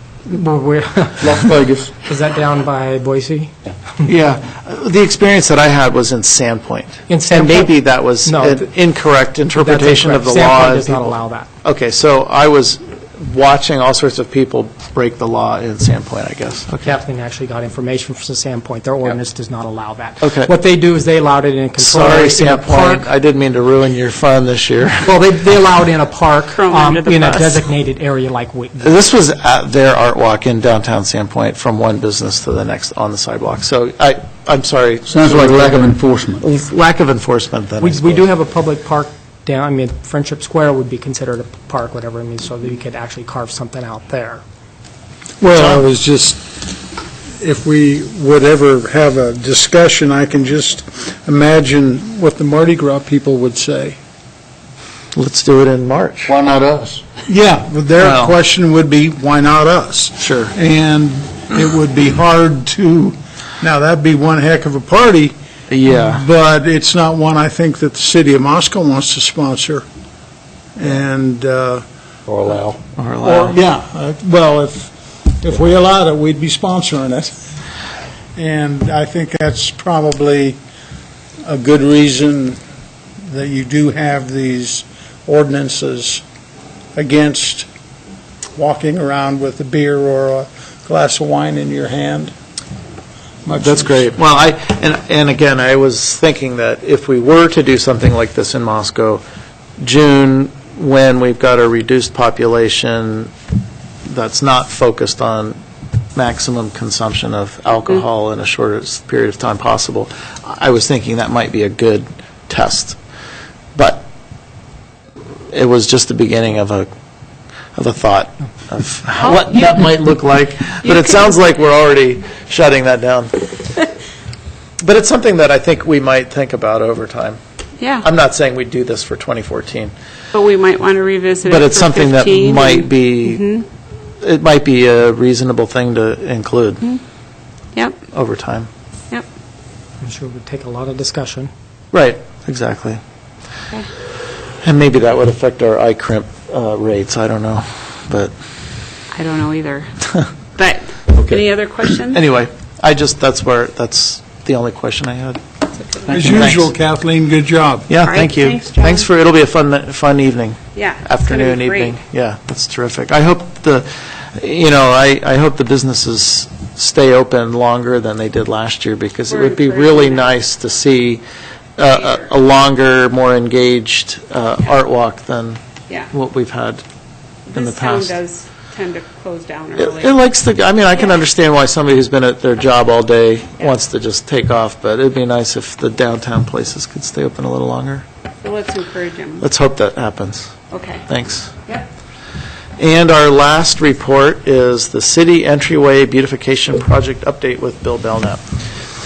Well, where- Las Vegas. Is that down by Boise? Yeah, Uh, the experience that I had was in Sandpoint. In And Sandpoint? maybe that was No, an th- incorrect interpretation of the That's law. incorrect. Sandpoint and does not people- allow that. Okay, so I was watching all sorts of people break the law in Sandpoint, I guess. Kathleen actually got information from Sandpoint. Their ordinance does not allow that. Okay. What they do is they allowed it in a control. Sorry, in a Sandpoint, park. I didn't mean to ruin your fun this year. Well, they, they allow it in a park, Throw 'em um, under the in a bus. designated area like Wheaton. This was at their art walk in downtown Sandpoint, from one business to the next on the sidewalk. So I, I'm sorry. Sounds like lack of enforcement. Lack of enforcement, then, I We, we suppose. do have a public park down, I mean, Friendship Square would be considered a park, whatever it means, so that you could actually carve something out there. Well, I was just, if we would ever have a discussion, I can just imagine what the Mardi Gras people would say. Let's do it in March. Why not us? Yeah, but their Well- question would be, why not us? Sure. And it would be hard to, now, that'd be one heck of a party, Yeah. but it's not one I think that the city of Moscow wants to sponsor. And, uh, Or allow. Or allow. or, yeah, uh, well, if, if we allowed it, we'd be sponsoring it. And I think that's probably a good reason that you do have these ordinances against walking around with a beer or a glass of wine in your hand. Much That's as- great. Well, I, and, and again, I was thinking that if we were to do something like this in Moscow, June, when we've got a reduced population that's not focused on maximum consumption of alcohol in a shortest period of time possible, I was thinking that might be a good test. But it was just the beginning of a, of a thought of what that might look like. But it sounds like we're already shutting that down. But it's something that I think we might think about over time. Yeah, I'm not saying we'd do this for 2014, but we might want to revisit it but it's for something that 15 might and- Mm-hmm. be, it might be a reasonable thing to include Yep, over time. yep. I'm sure it would take a lot of discussion. Right, exactly. And maybe that would affect our eye crimp uh, rates, I don't know, but. I don't know either. But, Okay. any other questions? Anyway, I just, that's where, that's the only question I had. As you. usual, Thanks. Kathleen, good job. Yeah, All right, thank you. thanks, John. Thanks for, it'll be a fun, fun evening. Yeah, it's gonna be Afternoon, great. evening. Yeah, that's terrific. I hope the, you know, I, I hope the businesses stay open longer than they did last year, because it We're would be encouraging really that. nice to see uh, a a longer, more engaged uh, art walk than Yeah. what we've had in the This town past. does tend to close down It it early. likes the, I mean, I can Yeah. understand why somebody who's been at their job all day wants to just take off, but it'd be nice if the downtown places could stay open a little longer. So let's encourage them. Let's hope that happens. Okay. Thanks. Yep. And our last report is the City Entryway Beautification Project Update with Bill Belknap.